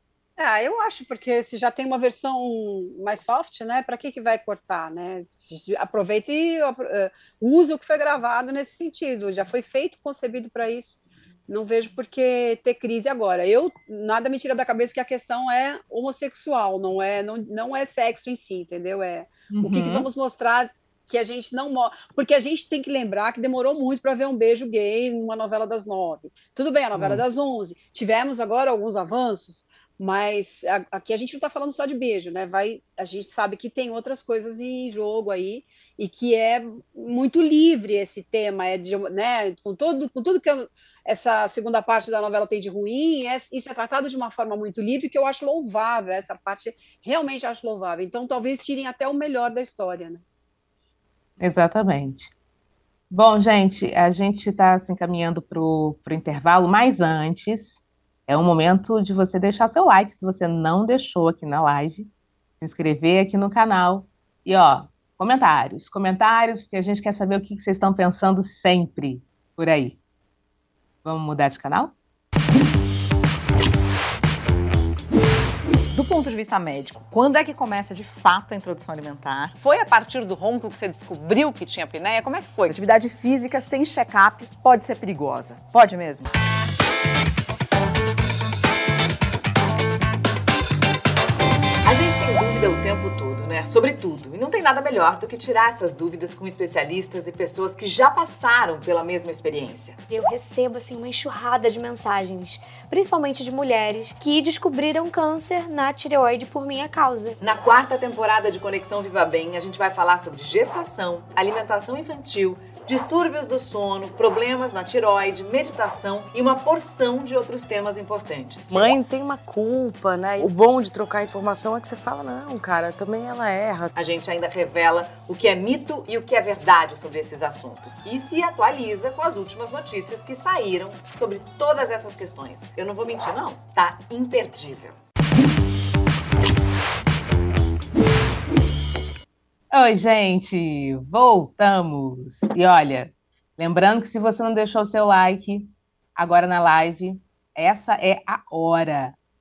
Ah, eu acho, porque se já tem uma versão mais soft, né? Para que, que vai cortar, né? Aproveita e uh, usa o que foi gravado nesse sentido. Já foi feito, concebido para isso. Não vejo por que ter crise agora. Eu nada me tira da cabeça que a questão é homossexual, não é não, não é sexo em si, entendeu? É uhum. o que, que, uhum. vamos mostrar que a gente não. Porque a gente tem que lembrar que demorou muito para ver um beijo gay numa novela das nove. Tudo bem, a novela uhum. das onze. Tivemos agora alguns avanços, mas aqui a gente não está falando só de beijo, né? Vai, a gente sabe que tem outras coisas em jogo aí e que é muito livre esse tema, é de, né? Com todo, com tudo que essa segunda parte da novela tem de ruim, é, isso é tratado de uma forma muito livre que eu acho louvável. Essa parte realmente acho louvável. Então, talvez tirem até o melhor da história, né? Exatamente. Bom, gente, a gente está se encaminhando para o intervalo, mas antes é o momento de você deixar seu like se você não deixou aqui na live, se inscrever aqui no canal e ó, comentários, comentários, porque a gente quer saber o que vocês estão pensando sempre por aí. Vamos mudar de canal? Do ponto de vista médico, quando é que começa de fato a introdução alimentar? Foi a partir do ronco que você descobriu que tinha apneia? Como é que foi? Atividade física sem check-up pode ser perigosa. Pode mesmo? Sobre tudo. E não tem nada melhor do que tirar essas dúvidas com especialistas e pessoas que já passaram pela mesma experiência. Eu recebo assim uma enxurrada de mensagens, principalmente de mulheres que descobriram câncer na tireoide por minha causa. Na quarta temporada de Conexão Viva Bem, a gente vai falar sobre gestação, alimentação infantil, distúrbios do sono, problemas na tiroide, meditação e uma porção de outros temas importantes. Mãe tem uma culpa, né? O bom de trocar informação é que você fala, não, cara, também ela erra. A gente ainda revela o que é mito e o que é verdade sobre esses assuntos e se atualiza com as últimas notícias que saíram sobre todas essas questões. Eu não vou mentir, não. Tá imperdível. Oi, gente, voltamos. E olha, lembrando que se você não deixou o seu like agora na live, essa é a hora.